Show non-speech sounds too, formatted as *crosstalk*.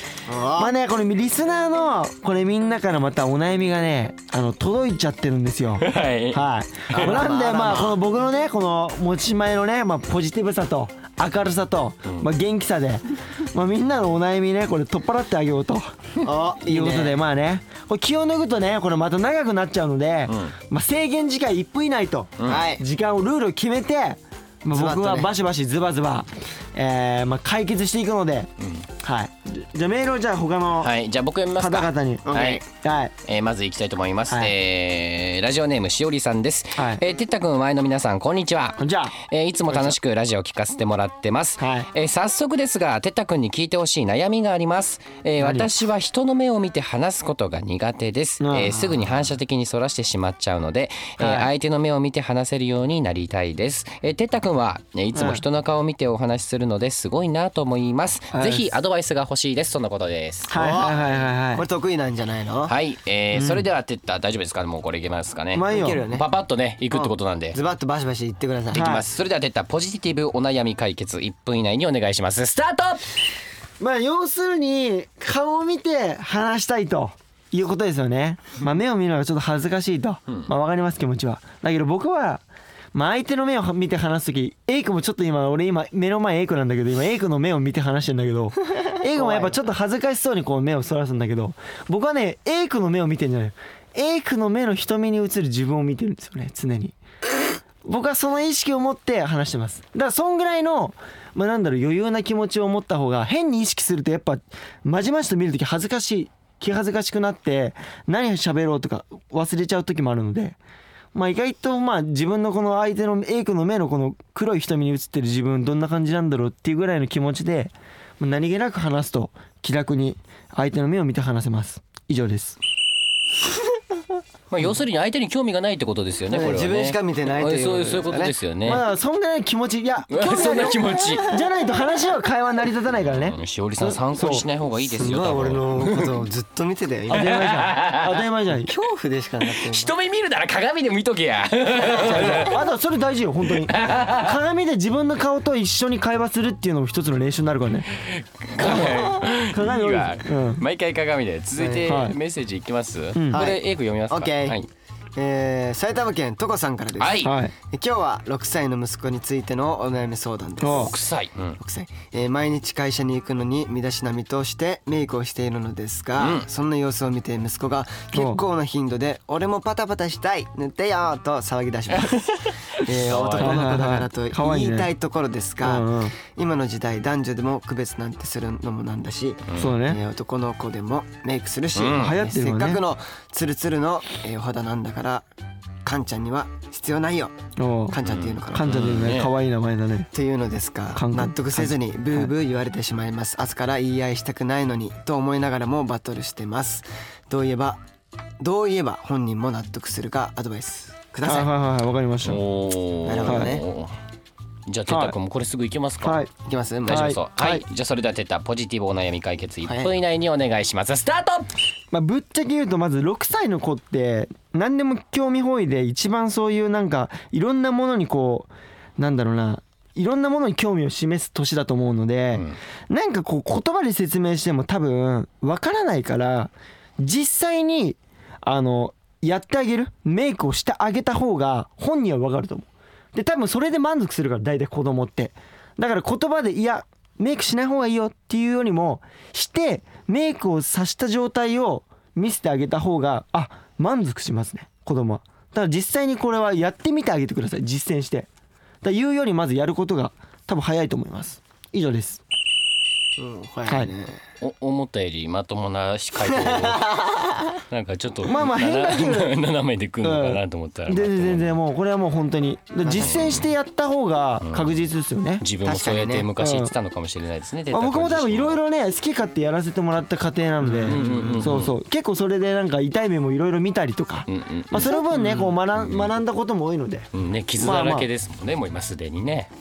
まあねこれリスナーのこれみんなからまたお悩みがねあの届いちゃってるんですよ。はいはい、なんでまあこの僕のねこの持ち前のね、まあ、ポジティブさと明るさと、まあ、元気さで、まあ、みんなのお悩みねこれ取っ払ってあげようと。あということでまあねこれ気を抜くとねこれまた長くなっちゃうので、まあ、制限時間1分以内と、はい時間をルールを決めて、まあ、ズバッとね僕はバシバシズバズバ、えーまあ、解決していくので、はいじじゃあメールをじゃあ他のはいじゃあ僕読みますか方々に、はい OK はいえーまず行きたいと思います、はいえーラジオネームしおりさんです、はいえー、てったくん前の皆さんこんにちはじゃあえーいつも楽しくラジオを聞かせてもらってます、はいえー早速ですがてったくんに聞いてほしい悩みがあります、えー私は人の目を見て話すことが苦手です、えあーーすぐに反射的にそらしてしまっちゃうので、えー相手の目を見て話せるようになりたいです、えー、てったくんは、えーいつも人の顔を見てお話しするのですごいなと思います、いぜひアドバイスが欲しいですとのことですはいはいはいはいこはれ得意なんじゃないのはい、えーそれではてった大丈夫ですかもうこれいけますかねいまあいいよいけるよねパパッとね行くってことなんで、ズバッとバシバシ言ってくださいできます、それではてったポジティブお悩み解決1分以内にお願いしますスタートまあ要するに顔を見て話したいということですよね、まあ、目を見るのがちょっと恥ずかしいと、まあ、わかります気持ちはだけど僕は、まあ、相手の目を見て話す時エイクもちょっと今俺今目の前エイクなんだけど今エイクの目を見て話してんだけどエイクもやっぱちょっと恥ずかしそうにこう目をそらすんだけど僕はねエイクの目を見てんじゃないエイクの目の瞳に映る自分を見てるんですよね常に。僕はその意識を持って話してますだからそんぐらいの、まあ、なんだろう余裕な気持ちを持った方が変に意識するとやっぱまじまじと見るとき恥ずかしい気恥ずかしくなって何喋ろうとか忘れちゃう時もあるので、まあ、意外とまあ自分のこの相手の A 君の目のこの黒い瞳に映ってる自分どんな感じなんだろうっていうぐらいの気持ちでまあ何気なく話すと気楽に相手の目を見て話せます以上ですまあ、要するに相手に興味がないってことですよね、うんこれは、ね、自分しか見てないというそうそういうことですよね、まあそんぐらいの気持ちいや興味ある *laughs* そんな気持ちじゃないと話は会話成り立たないからねしおりさん参考にしない方がいいですすよごい多分俺のことをずっと見てたよ今当たり前じゃん当たり前じ *laughs* ゃん恐怖でしかなくて一目見るなら鏡で見とけやあとそれ大事よ本当に鏡で自分の顔と一緒に会話するっていうのも一つの練習になるからね鏡いい多いわですうん毎回鏡で続いてはいメッセージいきます、んこれ A 君読みますか、オッケー *laughs* はいえー、埼玉県とこさんからです、はえいはい今日は6歳の息子についてのお悩み相談ですお臭い、うん6歳、えー毎日会社に行くのに身だしなみとしてメイクをしているのですが、そんな様子を見て息子が結構な頻度で「俺もパタパタしたい塗ってよ」と騒ぎ出 *laughs* します、えー男の子だからとかわいいね言いたいところですが、うんうん今の時代男女でも区別なんてするのもなんだし、そうねえー男の子でもメイクするし、んえー流行ってるせよっねかくのツルツルの、えーお肌なんだからカンちゃんには必要ないよおカンちゃんっていうのかな、カンちゃんといううねん可愛い名前だねっていうのですか韓国納得せずにブーブー言われてしまいます明日から言い合いしたくないのにと思いながらもバトルしてますどう言えばどう言えば本人も納得するかアドバイスくだはいはいはさい、いわかりましたはおーなるほどねはいじゃあテッタ君もこれすぐ行けますか、いい、きますもう大丈夫そうははいい、じゃあそれではテッタポジティブお悩み解決はい1分以内にお願いします、スタートまあ、ぶっちゃけ言うとまず6歳の子って何でも興味本位で一番そういうなんかいろんなものにこうなんだろうないろんなものに興味を示す年だと思うので、なんかこう言葉で説明しても多分わからないから実際にあのやってあげるメイクをしてあげた方が本人はわかると思う。で多分それで満足するから大体子供って。だから言葉でいやメイクしない方がいいよっていうよりもしてメイクをさした状態を見せてあげた方があ満足しますね子供はだから実際にこれはやってみてあげてください実践してだから言うよりまずやることが多分早いと思います以上ですうん早いね、お思ったよりまともな *laughs* 回答をなんかちょっとまあまあ変化球 *laughs* 斜め斜めでくんのかなと思ったら、全然全然もうこれはもう本当にだから実践してやった方が確実ですよね、自分もそうやっ確かにねて昔言ってたのかもしれないですね、まあ、哲僕太も君多分いろい自身もろね好き勝手やらせてもらった家庭なので、そうそう結構それでなんか痛い目もいろいろ見たりとか、んうんまあ、その分ねこう学ん学んだことも多いのでうんね傷だらけですもんね、もう今すでにね